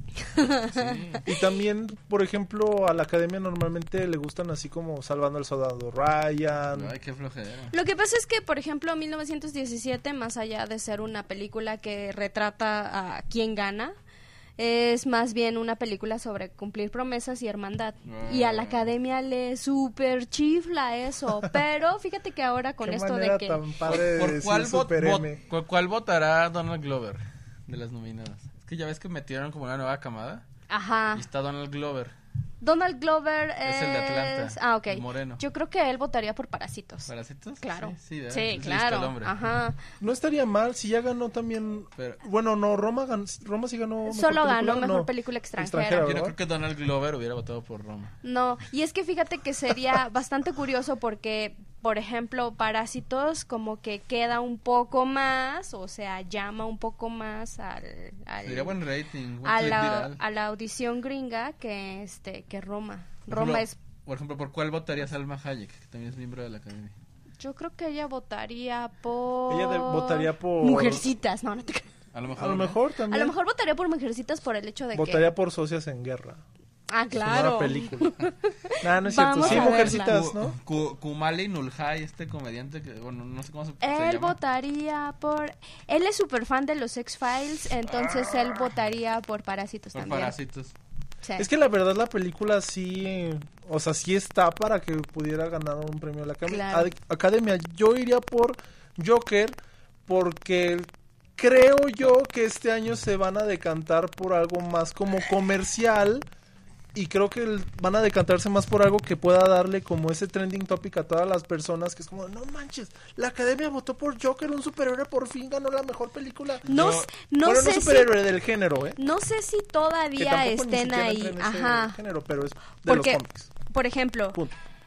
Sí. Y también, por ejemplo, a la academia normalmente le gustan así como Salvando al Soldado Ryan. Ay, qué flojera. Lo que pasa es que, por ejemplo, 1917, más allá de ser una película que retrata a quién gana, es más bien una película sobre cumplir promesas y hermandad. Y a la Ah. academia le super chifla eso. Pero fíjate que ahora con Qué esto manera de que. tan padre de ¿Por decir cuál, vot- Super vot- M. cu- cuál votará Donald Glover de las nominadas? Es que ya ves que metieron como una nueva camada Ajá. y está Donald Glover. Donald Glover es. Es el de Atlanta, ah, ok. el moreno. Yo creo que él votaría por Parásitos. ¿Parásitos? Claro. Sí, sí, Sí, ¿verdad? Es listo claro. el hombre. Ajá. No estaría mal si ya ganó también. Pero- Bueno, no, Roma, gan- Roma sí ganó. mejor Solo ganó película, mejor no. película extranjera. Extranjera, Yo no ¿verdad? creo que Donald Glover hubiera votado por Roma. No, y es que fíjate que sería bastante curioso porque, por ejemplo, Parásitos como que queda un poco más, o sea, llama un poco más al, al- Sería buen rating, buen a, clip la, viral. a la audición gringa que este que Roma. Por Roma es, ejemplo, Por ejemplo, ¿por cuál votaría Salma Hayek? Que también es miembro de la academia. yo creo que ella votaría por... Ella de- votaría por- Mujercitas, no, no te creas. A lo mejor. ¿eh? A lo ¿no? mejor A también. lo mejor votaría por Mujercitas por el hecho de Votaría por Socias en Guerra. que... Ah, Una claro. película. Nah, no es Vamos cierto. a Sí, mujercitas, Ku- ¿no? Ku- Kumali Nulhai, este comediante que, bueno, no sé cómo se, se Él llama. votaría por... Él es súper fan de los X-Files, entonces él votaría por Parásitos Por también. parásitos. Sí. Ah. Es que la verdad la película sí, o sea, sí está para que pudiera ganar un premio a la Academia. Claro. Ad- Academia. Yo iría por Joker porque creo yo que este año se van a decantar por algo más como comercial y creo que el- van a decantarse más por algo que pueda darle como ese trending topic a todas las personas que es como, no manches, la Academia votó por Joker, un superhéroe por fin ganó la mejor película. No, Yo- s- no bueno, sé no si... superhéroe del género, ¿eh? No sé si que todavía tampoco ni estén siquiera ahí. entra en ese Ajá. género, pero es de Porque, los cómics. por ejemplo, Punto.